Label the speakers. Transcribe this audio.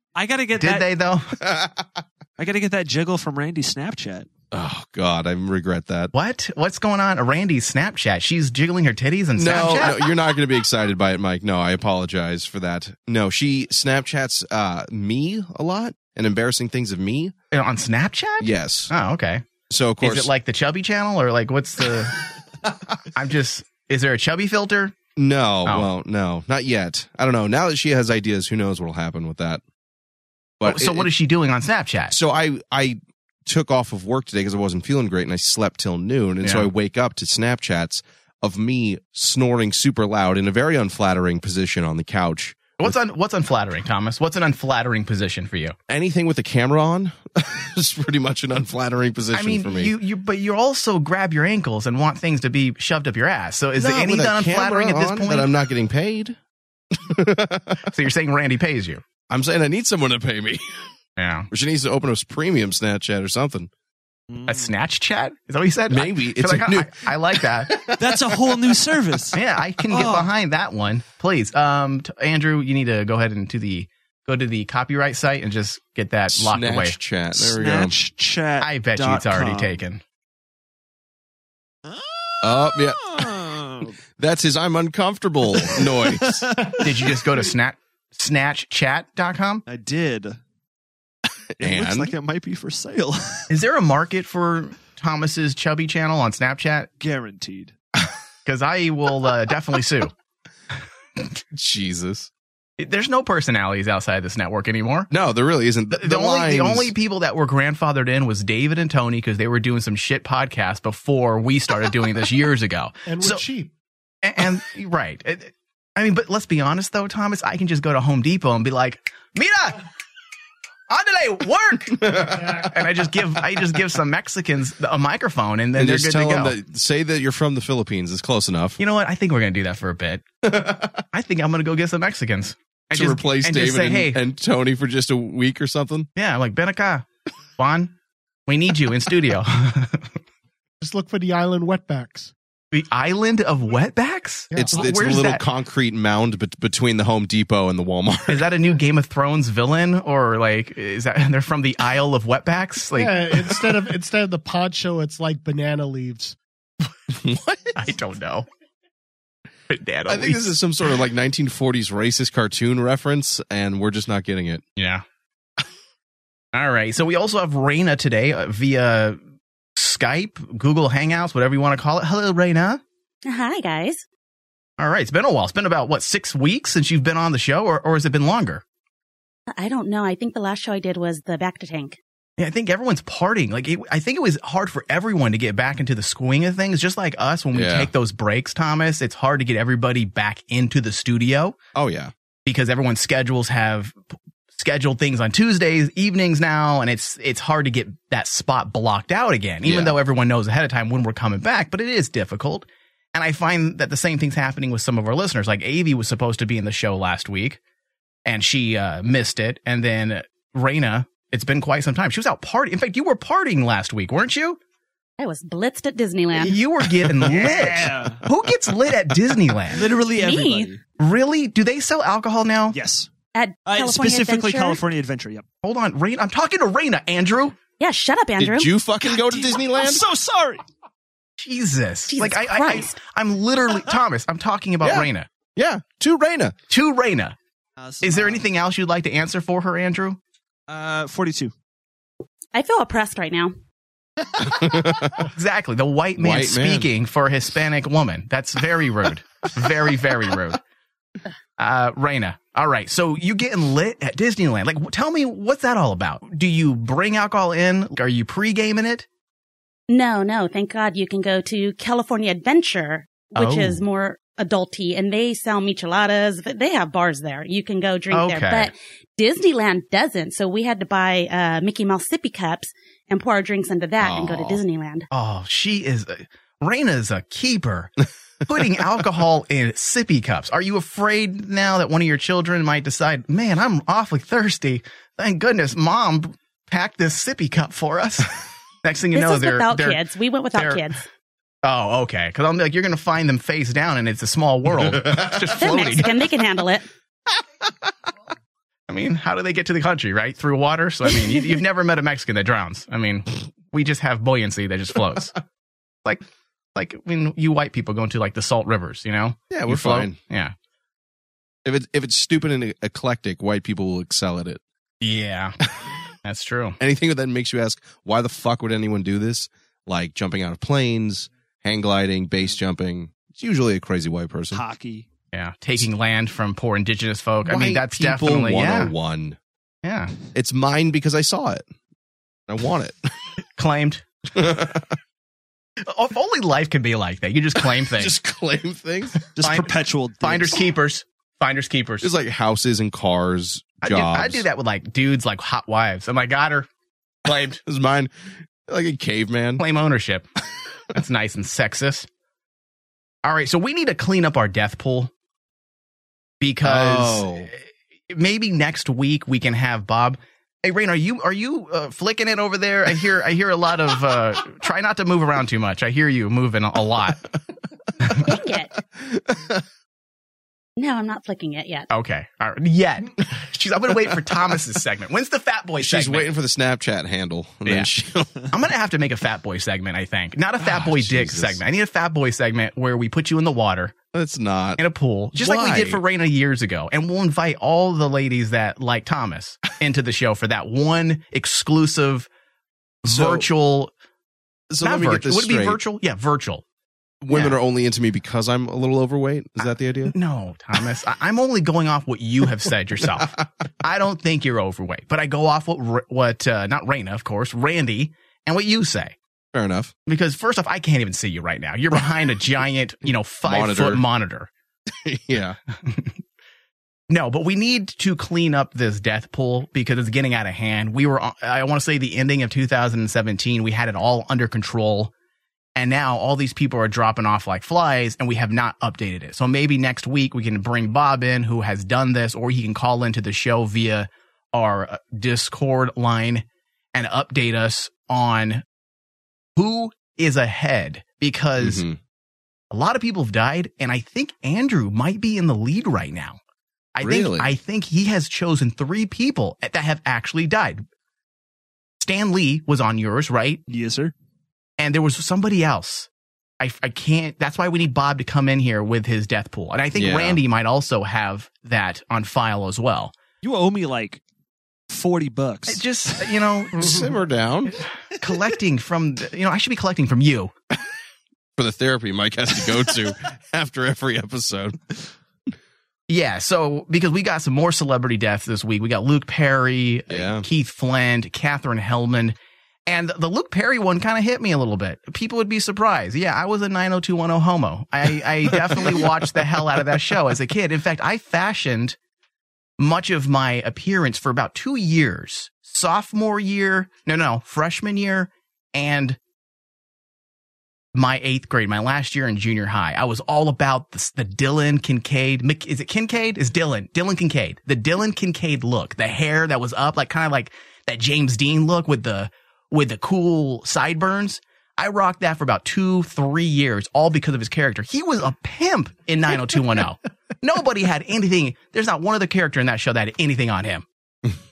Speaker 1: I gotta get
Speaker 2: Did
Speaker 1: that.
Speaker 2: they though?
Speaker 1: I gotta get that jiggle from Randy's Snapchat.
Speaker 3: Oh God, I regret that.
Speaker 2: What? What's going on? Randy's Snapchat. She's jiggling her titties and
Speaker 3: No,
Speaker 2: Snapchat.
Speaker 3: no, you're not going to be excited by it, Mike. No, I apologize for that. No, she Snapchats uh, me a lot and embarrassing things of me.
Speaker 2: Uh, On Snapchat?
Speaker 3: Yes.
Speaker 2: Oh, okay.
Speaker 3: So of course,
Speaker 2: Is it like the chubby channel or like what's the? I'm just. Is there a chubby filter?
Speaker 3: no,
Speaker 2: Oh.
Speaker 3: well, no, not yet. I don't know. Now that she has ideas, who knows what'll happen with that?
Speaker 2: so what is she doing on Snapchat?
Speaker 3: So I I took off of work today because I wasn't feeling great and I slept till noon. And so
Speaker 2: Yeah.
Speaker 3: I wake up to Snapchats of me snoring super loud in a very unflattering position on the couch.
Speaker 2: What's un, what's unflattering, Thomas? What's an unflattering position for you?
Speaker 3: Anything with a camera on is pretty much an unflattering position
Speaker 2: I mean,
Speaker 3: for me.
Speaker 2: you you but you also grab your ankles and want things to be shoved up your ass. So is
Speaker 3: Not
Speaker 2: it any
Speaker 3: with a
Speaker 2: done
Speaker 3: camera
Speaker 2: unflattering at this
Speaker 3: on
Speaker 2: point?
Speaker 3: That I'm not getting paid.
Speaker 2: so you're saying Randy pays you?
Speaker 3: I'm saying I need someone to pay me.
Speaker 2: Yeah.
Speaker 3: Or she needs to open a premium Snapchat or something. Hmm.
Speaker 2: A snatch chat? Is that what you said?
Speaker 3: Maybe.
Speaker 2: I,
Speaker 3: It's
Speaker 2: 'cause I,
Speaker 3: a
Speaker 2: got-
Speaker 3: new-
Speaker 2: I, I like that.
Speaker 1: That's a whole new service.
Speaker 2: yeah, I can get
Speaker 1: Oh.
Speaker 2: behind that one. Please, um, t- Andrew, you need to go ahead and to the go to the copyright site and just get that locked
Speaker 3: Snatch
Speaker 2: away.
Speaker 3: chat. There we go.
Speaker 1: Snatch chat.
Speaker 2: I bet you it's already
Speaker 1: com.
Speaker 2: taken.
Speaker 3: Oh, yeah.
Speaker 1: Oh.
Speaker 3: That's his I'm uncomfortable noise.
Speaker 2: Did you just go to snat snatchchat.com?
Speaker 1: I did. It looks
Speaker 3: And?
Speaker 1: like it might be for sale.
Speaker 2: Is there a market for Thomas's chubby channel on Snapchat?
Speaker 1: Guaranteed.
Speaker 2: Because I will uh, definitely sue.
Speaker 3: Jesus.
Speaker 2: There's no personalities outside this network anymore.
Speaker 3: No, there really isn't.
Speaker 2: The, the only the
Speaker 3: lines-
Speaker 2: only people that were grandfathered in was David and Tony because they were doing some shit podcast before we started doing this years ago.
Speaker 4: and we're
Speaker 2: So-
Speaker 4: cheap.
Speaker 2: And, and- right, It- I mean, but let's be honest though, Thomas, I can just go to Home Depot and be like, "Mira, andale, work," and I just give I just give some Mexicans a microphone and then
Speaker 3: and
Speaker 2: they're
Speaker 3: just
Speaker 2: good
Speaker 3: tell
Speaker 2: to go.
Speaker 3: them that say that you're from the Philippines is close enough.
Speaker 2: you know what? I think we're gonna do that for a bit. I think I'm gonna go get some Mexicans and
Speaker 3: to
Speaker 2: just-
Speaker 3: replace
Speaker 2: and
Speaker 3: David
Speaker 2: Just say,
Speaker 3: and,
Speaker 2: hey,
Speaker 3: and Tony for just a week or something.
Speaker 2: yeah, like "Ven acá, Juan, we need you in studio.
Speaker 4: Just look for the island wetbacks.
Speaker 2: the island of wetbacks.
Speaker 4: Yeah.
Speaker 3: It's it's the
Speaker 2: Where's
Speaker 3: little
Speaker 2: that?
Speaker 3: concrete mound bet between the Home Depot and the Walmart.
Speaker 2: Is that a new Game of Thrones villain, or like is that they're from the Isle of Wetbacks? Like
Speaker 4: yeah, instead of instead of the pod show, it's like banana leaves.
Speaker 3: what?
Speaker 2: I don't know. Banana
Speaker 3: I think this
Speaker 2: leaves.
Speaker 3: is some sort of like 1940s racist cartoon reference, and we're just not getting it.
Speaker 2: yeah. All right, so we also have Raina today uh, via Skype, Google Hangouts, whatever you want to call it. Hello, Raina.
Speaker 5: Hi, guys.
Speaker 2: All right, it's been a while. It's been about what six weeks since you've been on the show, or or has it been longer?
Speaker 5: I don't know. I think the last show I did was the Back to Tank.
Speaker 2: Yeah, I think everyone's partying. Like, it, I think it was hard for everyone to get back into the swing of things. Just like us, when we
Speaker 3: Yeah.
Speaker 2: take those breaks, Thomas, it's hard to get everybody back into the studio
Speaker 3: Oh yeah,
Speaker 2: because everyone's schedules have p- scheduled things on Tuesdays evenings now, and it's it's hard to get that spot blocked out again. Even
Speaker 3: Yeah.
Speaker 2: though everyone knows ahead of time when we're coming back, but it is difficult. And I find that the same thing's happening with some of our listeners. Like Avi was supposed to be in the show last week, and she uh, missed it. And then Raina, it's been quite some time. She was out partying. In fact, you were partying last week, weren't you?
Speaker 5: I was blitzed at Disneyland.
Speaker 2: You were getting lit. Who gets lit at Disneyland?
Speaker 1: Literally
Speaker 5: Me?
Speaker 1: everybody.
Speaker 2: Really? Do they sell alcohol now?
Speaker 1: Yes.
Speaker 5: At
Speaker 1: Uh,
Speaker 5: California
Speaker 1: specifically
Speaker 5: Adventure.
Speaker 1: California Adventure. Yep.
Speaker 2: Hold on, Raina. I'm talking to Raina, Andrew.
Speaker 5: Yeah, shut up, Andrew.
Speaker 3: did you fucking go to
Speaker 1: I'm
Speaker 3: Disneyland?
Speaker 1: so sorry.
Speaker 2: Jesus.
Speaker 5: Jesus
Speaker 2: like I, I, I
Speaker 5: Christ. Uh-huh.
Speaker 2: I'm literally Thomas, I'm talking about
Speaker 3: Yeah.
Speaker 2: Raina.
Speaker 3: Yeah, to Reina.
Speaker 2: To Raina. Is
Speaker 5: Uh-huh.
Speaker 2: there anything else you'd like to answer for her, Andrew?
Speaker 1: Uh, 42.
Speaker 5: I feel oppressed right now.
Speaker 2: Exactly. The white man
Speaker 3: White man.
Speaker 2: speaking for a Hispanic woman. That's very rude. very, very rude. Uh Raina. All right. So you getting lit at Disneyland. Like w- tell me what's that all about? Do you bring alcohol in? Are you pre-gaming it?
Speaker 5: No, no, thank God you can go to California Adventure, which
Speaker 2: Oh.
Speaker 5: is more adulty, and they sell micheladas. Th- They have bars there. You can go drink
Speaker 2: Okay.
Speaker 5: there. But Disneyland doesn't, so we had to buy uh, Mickey Mouse sippy cups and pour our drinks into that and go to
Speaker 3: Aw.
Speaker 5: Disneyland.
Speaker 2: Oh, she is a, Raina's a keeper. Putting alcohol in sippy cups. Are you afraid now that one of your children might decide, man, I'm awfully thirsty. Thank goodness mom packed this sippy cup for us. Next thing you
Speaker 5: this
Speaker 2: know,
Speaker 5: is
Speaker 2: they're,
Speaker 5: without
Speaker 2: they're
Speaker 5: kids. We went without
Speaker 2: they're-
Speaker 5: kids.
Speaker 2: oh, okay. Cause I'm like, you're going to find them face down and it's a small world It's just
Speaker 5: They're
Speaker 2: floating.
Speaker 5: Mexican. They can handle it.
Speaker 2: I mean, how do they get to the country, right? Through water. So, I mean, you, you've never met a Mexican that drowns. I mean, we just have buoyancy that just floats. like, like, I mean, you white people going to like the salt rivers, you know?
Speaker 3: Yeah,
Speaker 2: You
Speaker 3: we're
Speaker 2: float.
Speaker 3: fine.
Speaker 2: Yeah.
Speaker 3: If it's if it's stupid and eclectic, white people will excel at it.
Speaker 2: Yeah. That's true.
Speaker 3: Anything that makes you ask why the fuck would anyone do this, like jumping out of planes, hang gliding, base jumping. It's usually a crazy white person.
Speaker 1: Hockey.
Speaker 2: Yeah. Taking land from poor indigenous folk. I
Speaker 3: White
Speaker 2: mean, that's
Speaker 3: people
Speaker 2: definitely, yeah.
Speaker 3: 101.
Speaker 2: Yeah.
Speaker 3: It's mine because I saw it. I want it.
Speaker 2: Claimed. if only life can be like that. You just claim things.
Speaker 3: Just claim things.
Speaker 2: Just perpetual finders keepers. Finders keepers.
Speaker 3: It's like houses and cars,
Speaker 2: I do,
Speaker 3: jobs.
Speaker 2: I do that with like dudes like hot wives. I'm like, got her. Claimed. this
Speaker 3: is mine. Like a caveman.
Speaker 2: Claim ownership. That's nice and sexist. All right, so we need to clean up our death pool because
Speaker 3: Oh.
Speaker 2: maybe next week we can have Bob. Hey, Rain, are you are you uh, flicking it over there? I hear I hear a lot of. Uh, try not to move around too much. I hear you moving a lot.
Speaker 5: No, I'm not flicking it yet.
Speaker 2: Okay, all right. Yet, She's, I'm gonna wait for Thomas's segment. When's the Fat Boy
Speaker 3: She's
Speaker 2: segment?
Speaker 3: waiting for the Snapchat handle. And
Speaker 2: Yeah.
Speaker 3: then she'll
Speaker 2: I'm gonna have to make a Fat Boy segment. I think not a Fat Boy Dick
Speaker 3: Ah, Jesus.
Speaker 2: segment. I need a Fat Boy segment where we put you in the water.
Speaker 3: That's not
Speaker 2: in a pool, just like we did
Speaker 3: Why?
Speaker 2: for Raina years ago. And we'll invite all the ladies that like Thomas into the show for that one exclusive
Speaker 3: So-
Speaker 2: virtual.
Speaker 3: so let
Speaker 2: not
Speaker 3: me get
Speaker 2: virtual.
Speaker 3: this
Speaker 2: Would it be
Speaker 3: straight.
Speaker 2: virtual? Yeah, virtual.
Speaker 3: Women
Speaker 2: Yeah. Uh,
Speaker 3: are only into me because I'm a little overweight. Is that the idea?
Speaker 2: No, Thomas. I, I'm only going off what you have said yourself. I don't think you're overweight, but I go off what Ra- what uh, not Raina, of course, Randy, and what you say.
Speaker 3: Fair enough.
Speaker 2: Because first off, I can't even see you right now. You're behind a giant, you know, five foot
Speaker 3: Monitor.
Speaker 2: monitor.
Speaker 3: yeah.
Speaker 2: No, but we need to clean up this death pool because it's getting out of hand. We were, I want to say, the ending of 2017, we had it all under control. And now all these people are dropping off like flies, and we have not updated it. So maybe next week we can bring Bob in, who has done this, or he can call into the show via our uh, Discord line and update us on who is ahead because
Speaker 3: Mhm.
Speaker 2: a lot of people have died, and I think Andrew might be in the lead right now. I
Speaker 3: Really?
Speaker 2: think I think he has chosen three people that have actually died. Stan Lee was on yours, right?
Speaker 1: Yes, sir.
Speaker 2: And there was somebody else. I, I can't. That's why we need Bob to come in here with his death pool, and I think
Speaker 3: Yeah.
Speaker 2: Randy might also have that on file as well.
Speaker 1: You owe me like forty bucks.
Speaker 2: Just you know,
Speaker 3: Simmer down.
Speaker 2: Mhm. collecting from the- you know, I should be collecting from you.
Speaker 3: For the therapy Mike has to go to after every episode.
Speaker 2: Yeah, so because we got some more celebrity deaths this week. We got Luke Perry,
Speaker 3: Yeah.
Speaker 2: Keith Flend, Catherine Hellman. And the Luke Perry one kind of hit me a little bit. People would be surprised. Yeah, I was a 90210 homo. I, I definitely watched the hell out of that show as a kid. In fact, I fashioned much of my appearance for about two years sophomore year, no, no, freshman year, and my eighth grade, my last year in junior high, I was all about the, the Dylan Kincaid. Mc- Is it Kincaid? Is Dylan Dylan Kincaid? The Dylan Kincaid look, the hair that was up, like kind of like that James Dean look with the with the cool sideburns. I rocked that for about two, three years, all because of his character. He was a pimp in 90210. Nobody had anything. There's not one other character in that show that had anything on him.